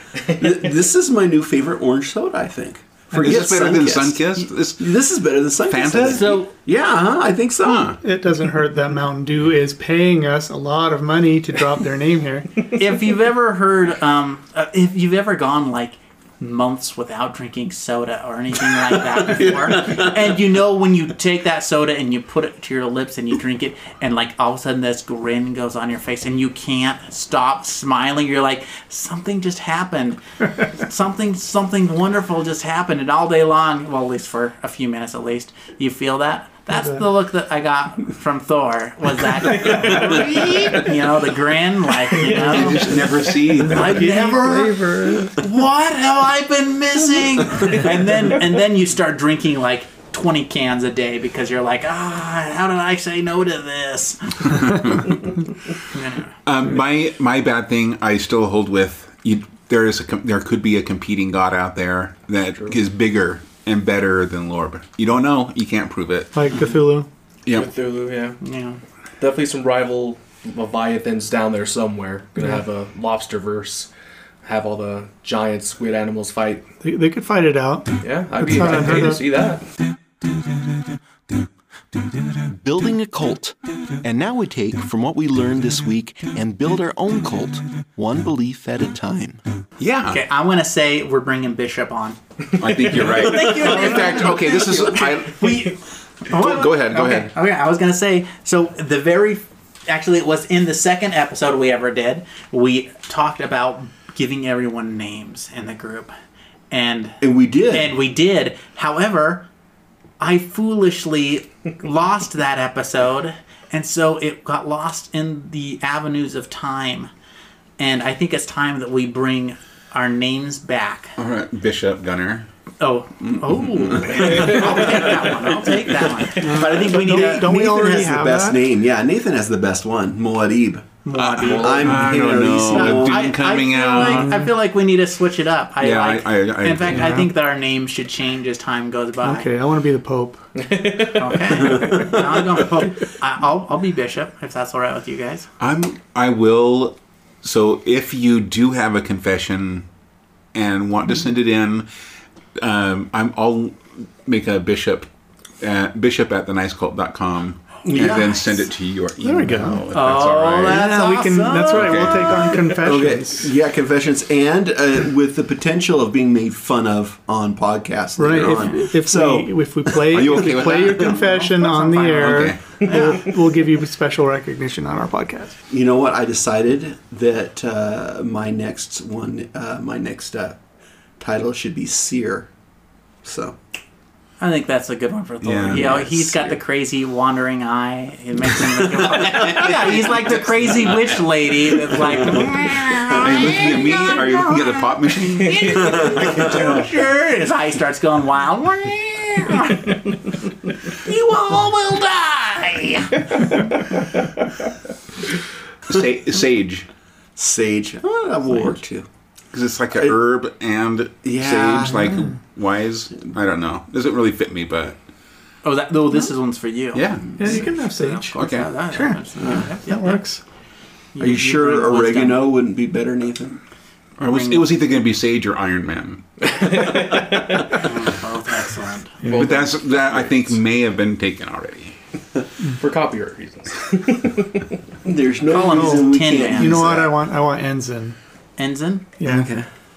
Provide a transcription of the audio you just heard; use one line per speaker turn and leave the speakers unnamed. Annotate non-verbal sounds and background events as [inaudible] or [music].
th- this is my new favorite orange soda. I think.
Is this better than
Sunkist.
Sunkist? This
This is better than Sunkist.
Fanta?
I think.
So
yeah, huh? I think so.
Huh.
It doesn't hurt that Mountain Dew is paying us a lot of money to drop their name here.
if you've ever heard, um, uh, if you've ever gone like months without drinking soda or anything like that before, and you know when you take that soda and you put it to your lips and you drink it, and like all of a sudden this grin goes on your face and you can't stop smiling. You're like something just happened, something something wonderful just happened, and all day long, well at least for a few minutes at least, you feel that. That's the look that I got from Thor. Was that you know the grin, like you know,
you just never see.
[laughs] I've never.
Flavor.
What have I been
[laughs]
missing? and then and then you start drinking like. 20 cans a day because you're like, ah, how did I say no to this?
Um, my my bad thing. I still hold with you. There is a com- there could be a competing god out there that is bigger and better than Lorb. You don't know. You can't prove it.
Like Cthulhu.
Yeah.
Cthulhu, yeah.
Yeah.
Definitely some rival leviathans down there somewhere. Gonna have a lobster verse. Have all the giant squid animals fight.
They, they could fight it out.
Yeah, I'd be
not
I'd pay
unheard
to
of.
see that.
building a cult. And now we take from what we learned this week and build our own cult, one belief at a time.
Yeah.
Okay, I'm going to say we're bringing Bishop on.
I think you're right. In fact,
oh,
okay. This is. I,
We,
go, go ahead. Go ahead.
Okay, I was gonna say. So the very, actually, it was in the second episode we ever did. We talked about giving everyone names in the group, and
And we did.
and we did. However, I foolishly lost that episode, and so it got lost in the avenues of time. And I think it's time that we bring our names back.
All right, Bishop Gunner.
Oh, oh! I'll take that one. I'll take that one. But I think we need to.
Don't we
Nathan
already
has the
have
best
that?
name. Yeah, Nathan has the best one. Muad'Dib. I'm
I
Hiroyuki.
don't know.
No,
Doom
Uh, I- I
coming
feel
out.
Like, I feel like we need to switch it up. I
Yeah,
like.
I- I- I-
in fact,
yeah.
I think that our name should change as time goes by.
Okay, I want to be the Pope.
Okay. I'm going Pope. I, I'll, I'll be bishop if that's all right with you guys.
I'm. I will. So if you do have a confession and want to send it in, um, I'm. I'll. make a bishop at, bishop at the nicecult.com and then send it to your email. There
we go.
That's all right.
yeah, we can. That's right. We'll take on
Okay.
confessions.
Yeah, confessions, and uh, with the potential of being made fun of on podcasts. later
Right.
on.
If, if
so,
we if we play
you
if
okay
we
with
play
that?
your confession on the air,
Okay.
we'll, we'll give you special recognition on our podcast.
you know what? I decided that uh, my next one, uh, my next uh, title should be Seer. So,
I think that's a good one for Thor.
Yeah,
Yeah, you know,
that's-
he's got the crazy wandering eye. It makes him. look- yeah, he's like the crazy witch lady that's like.
Are you looking at me? Are you looking at the pop machine?
sure, his eye starts going wild. you all will die.
Sa- sage.
Sage. Oh, that will work too.
Because it's like a herb and
Yeah.
sage, like wise. I don't know. Doesn't really fit me, but
Oh, that. Oh, this is one's for you.
yeah.
Yeah, you can have sage.
Okay.
Yeah, that,
Sure.
yeah, yeah.
That works.
Are you sure
bring what's
oregano wouldn't be better, Nathan?
Or it was, it was either going to be Sage or Iron Man.
done. Both excellent.
But that's that I think may have been taken already.
for copyright reasons.
There's no
Call him
reason we
Tin Man.
can't. use
You know what
that.
I want? I want Ensign.
Ensign.
Yeah.